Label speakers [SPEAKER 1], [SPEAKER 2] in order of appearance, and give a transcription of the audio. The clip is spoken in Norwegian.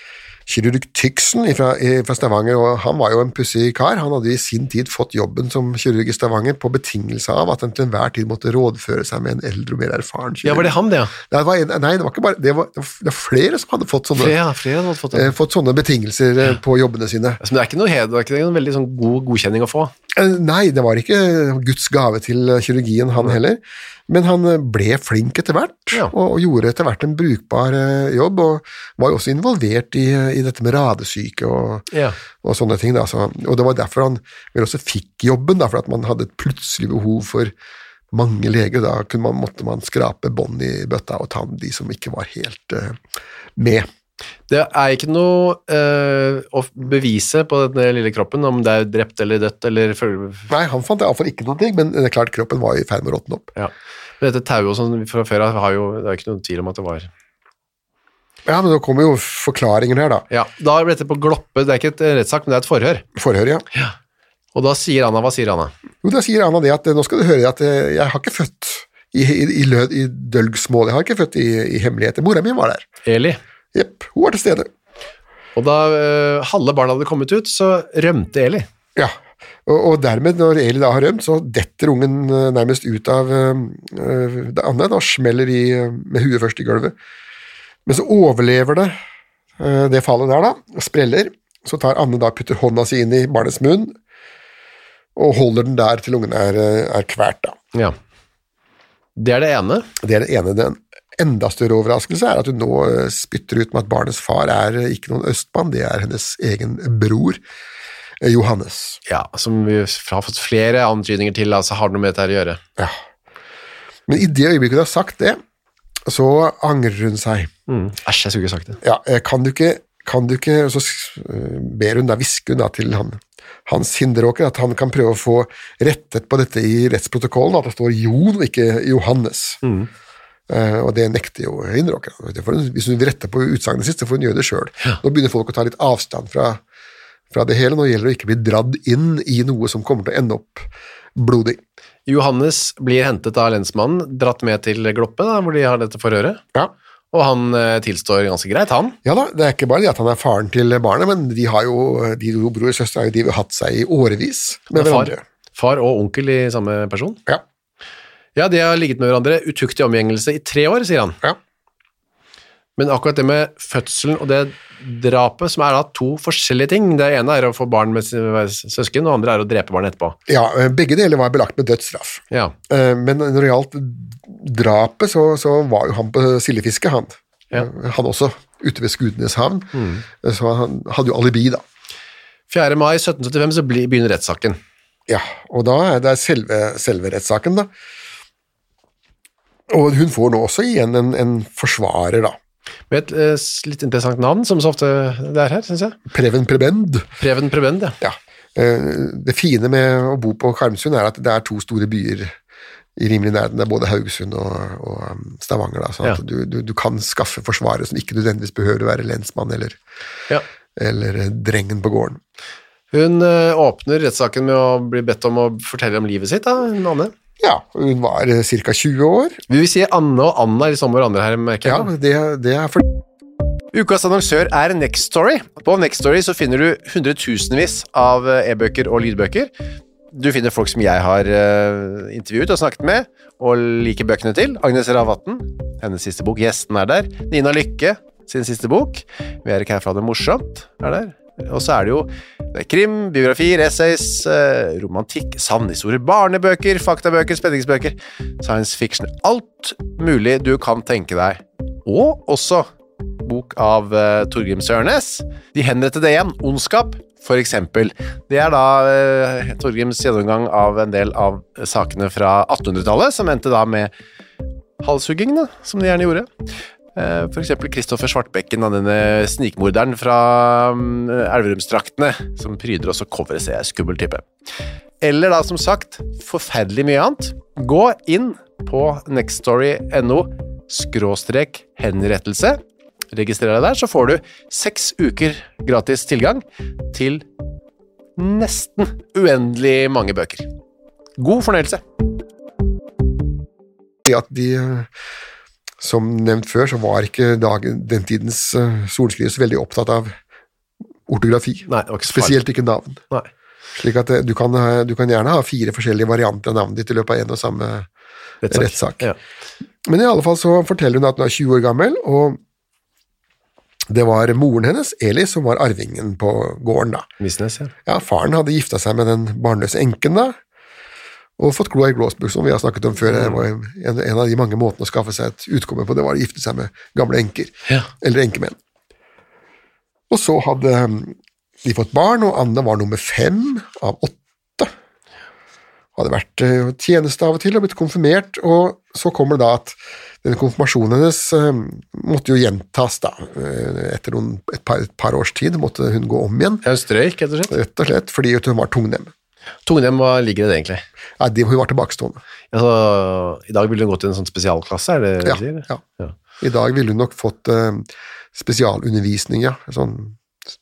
[SPEAKER 1] kirurg Tyksen fra, fra Stavanger, og han var jo en pussig kar. Han hadde i sin tid fått jobben som kirurg i Stavanger på betingelse av at han til enhver tid måtte rådføre seg med en eldre og mer erfaren kirurg.
[SPEAKER 2] Ja, var det han det, ja?
[SPEAKER 1] Nei, det var, en, nei, det var ikke bare det var, det var- det var flere som hadde fått sånne,
[SPEAKER 2] Fredag, fredag hadde fått
[SPEAKER 1] eh,
[SPEAKER 2] den.
[SPEAKER 1] fått sånne betingelser eh, på jobbene sine.
[SPEAKER 2] Altså, men det er ikke noe hed, det er ikke noen veldig sånn god godkjenning å få.
[SPEAKER 1] Eh, Nei, det var ikke Guds gave til kirurgien, han heller. Men han eh, ble flink etter hvert,
[SPEAKER 2] Ja.
[SPEAKER 1] og og gjorde etter hvert en brukbar eh, jobb, og var jo også involvert i, eh, i dette med radesyke og,
[SPEAKER 2] Ja.
[SPEAKER 1] og sånne ting. Da. Så, og det var derfor han vel også fikk jobben, da, for at man hadde et plutselig behov for mange leger. Da kunne man, måtte man skrape bånd i bøtta og ta med de som ikke var helt eh, med.
[SPEAKER 2] Det er ikke noe øh, å bevise på den lille kroppen om det er drept eller dødt eller føl-
[SPEAKER 1] Nei, han fant iallfall ikke noen ting, men det er klart kroppen var i ferd med å råtne opp.
[SPEAKER 2] Ja. Men dette tauet og sånn fra før av har jo Det er ikke noen tvil om at det var
[SPEAKER 1] Ja, men nå kommer jo forklaringer her, da.
[SPEAKER 2] Ja, da ble dette på Gloppe. Det er ikke et eh, rettssak, men det er et forhør.
[SPEAKER 1] Forhør, ja.
[SPEAKER 2] Og da sier Anna Hva sier Anna?
[SPEAKER 1] Jo, da sier Anna det at eh, nå skal du høre at eh, jeg har ikke født i, i, i, lød, i dølgsmål, jeg har ikke født i, i hemmeligheter. Mora mi var der.
[SPEAKER 2] Eli.
[SPEAKER 1] Jepp, hun var til stede.
[SPEAKER 2] Og da eh, halve barna hadde kommet ut, så rømte Eli.
[SPEAKER 1] Ja, og, og dermed, når Eli da har rømt, så detter ungen eh, nærmest ut av eh, eh, det andre, da smeller de eh, med huet først i gulvet. Men så overlever det eh, det fallet der, da, og spreller. Så tar Anne da putter hånda si inn i barnets munn, og holder den der til ungen er, eh, er kvært, da.
[SPEAKER 2] Ja. Det er det ene.
[SPEAKER 1] Det er det ene. Den enda større overraskelse er at hun nå eh, spytter ut med at barnets far er eh, ikke noen østmann, det er hennes egen bror, eh, Johannes.
[SPEAKER 2] Ja, Som vi har fått flere antydninger til, altså har det noe med dette her å gjøre.
[SPEAKER 1] Ja. Men i det øyeblikket hun har sagt det, så angrer hun seg.
[SPEAKER 2] Æsj, jeg skulle ikke sagt det.
[SPEAKER 1] Ja, eh, kan du ikke, kan du ikke og Så s- eh, ber hun da, hvisker hun da til han, Hans Hinderåker at han kan prøve å få rettet på dette i rettsprotokollen, at det står Jon og ikke Johannes. Eh, og det nekter jo Hinderåker. Det får hun- Hvis hun vil rette på utsagnet sitt, så får hun gjøre det sjøl. Nå begynner folk å ta litt avstand fra, fra det hele. Nå gjelder det å ikke bli dradd inn i noe som kommer til å ende opp blodig.
[SPEAKER 2] Johannes blir hentet av lensmannen, dratt med til Gloppe, da, hvor de har dette forhøret.
[SPEAKER 1] Ja.
[SPEAKER 2] Og han eh, tilstår ganske greit, han.
[SPEAKER 1] Ja da, det er ikke bare det at han er faren til barnet, men de har jo, de to bror og søster har jo de hatt seg i årevis med
[SPEAKER 2] Men far,
[SPEAKER 1] hverandre.
[SPEAKER 2] far og onkel i samme person.
[SPEAKER 1] Ja,
[SPEAKER 2] Ja, de har ligget med hverandre, utuktig omgjengelse i tre år, sier han.
[SPEAKER 1] ja.
[SPEAKER 2] Men akkurat det med fødselen og det drapet, som er da to forskjellige ting. Det ene er å få barn med sine søsken, og det andre er å drepe barn etterpå.
[SPEAKER 1] ja, eh, begge deler var belagt med dødsstraff.
[SPEAKER 2] Ja,
[SPEAKER 1] Eh, Men når det gjaldt drapet, så, så var jo han på sildefiske, han. Eh,
[SPEAKER 2] Ja.
[SPEAKER 1] Han også, ute ved Skudeneshavn. Så han hadde jo alibi, da.
[SPEAKER 2] 4. mai 1775 så bli- begynner rettssaken.
[SPEAKER 1] Ja, og da er det selve, selve rettssaken, da. Og hun får nå også igjen en, en forsvarer, da.
[SPEAKER 2] Med et eh, s- litt interessant navn, som så ofte det er her, syns jeg.
[SPEAKER 1] Preven Prebend.
[SPEAKER 2] Preben Prebend, ja.
[SPEAKER 1] ja. Eh, Det fine med å bo på Karmsund er at det er to store byer i rimelig nærheten. Det er både Haugesund og, og um, Stavanger. Da, sånn at
[SPEAKER 2] Ja.
[SPEAKER 1] du, du, du kan skaffe forsvarere som ikke nødvendigvis behøver å være lensmann eller,
[SPEAKER 2] ja.
[SPEAKER 1] eller eh, drengen på gården.
[SPEAKER 2] Hun eh, åpner rettssaken med å bli bedt om å fortelle om livet sitt, da, hun Anne.
[SPEAKER 1] Ja, hun var ca. 20 år.
[SPEAKER 2] Vi vil si Anne og Anna er i samme hverandre her, merker
[SPEAKER 1] Ja,
[SPEAKER 2] jeg.
[SPEAKER 1] det, det er for...
[SPEAKER 2] Ukas annonsør er Next Story. På Next Story så finner du hundretusenvis av eh, e-bøker og lydbøker. Du finner folk som jeg har eh, intervjuet og snakket med, og liker bøkene til. Agnes Ravatn, hennes siste bok. Gjesten er der. Nina Lykke, sin siste bok. Vi er ikke her for å ha det morsomt, er der. Og så er det jo det er krim, biografier, essays, eh, romantikk, sannhistorier, barnebøker, faktabøker, spenningsbøker, science fiction. Alt mulig du kan tenke deg. Og også bok av uh, Torgrim Sørnes. De henrettede igjen, ondskap, for eksempel. Det er da eh, Torgrims gjennomgang av en del av sakene fra 1800-tallet, som endte da med halshuggingene, som de gjerne gjorde. Eh, For eksempel Kristoffer Svartbekken, da, denne snikmorderen fra mm, Elverumsdraktene, som pryder oss og coveret ser jeg skummel type. Eller da, som sagt, forferdelig mye annet. Gå inn på nextstory.no skråstrek henrettelse Registrer deg der, så får du seks uker gratis tilgang til nesten uendelig mange bøker. God fornøyelse.
[SPEAKER 1] Det at de, eh, som nevnt før, så var ikke dagen, den tidens eh, sorenskrivere så veldig opptatt av ortografi.
[SPEAKER 2] Nei, det var ikke så farlig.
[SPEAKER 1] Spesielt ikke navn.
[SPEAKER 2] Nei.
[SPEAKER 1] Slik at eh, du kan, ha- du kan gjerne ha fire forskjellige varianter av navnet ditt i løpet av en og samme
[SPEAKER 2] Rettssak.
[SPEAKER 1] rettssak.
[SPEAKER 2] Ja.
[SPEAKER 1] Men i alle fall så forteller hun at hun er 20 år gammel, og det var moren hennes, Eli, som var arvingen på gården da.
[SPEAKER 2] Visnes, ja.
[SPEAKER 1] Ja, faren hadde gifta seg med den barnløse enken da, og fått kloa i Gråsbukk, som vi har snakket om før. Det var en, en av de mange måtene å skaffe seg et utkomme på, det var å gifte seg med gamle enker,
[SPEAKER 2] Ja.
[SPEAKER 1] eller enkemenn. Og så hadde um, de fått barn, og Anne var nummer fem av åtte. Hadde vært eh, tjeneste av og til og blitt konfirmert, og så kommer det da at denne konfirmasjonen hennes eh, måtte jo gjentas, da. Eh, Etter noen, et, par, et par års tid måtte hun gå om igjen.
[SPEAKER 2] Jeg strøyk, rett og slett.
[SPEAKER 1] Rett og slett fordi at hun var tungnem.
[SPEAKER 2] Tungnem, hva ligger i det egentlig?
[SPEAKER 1] Nei, de, hun var tilbakestående.
[SPEAKER 2] Altså, I dag ville hun gått til en sånn spesialklasse, er det det
[SPEAKER 1] Ja,
[SPEAKER 2] du sier?
[SPEAKER 1] ja. I dag ville hun nok fått eh, spesialundervisning, ja. Sånn,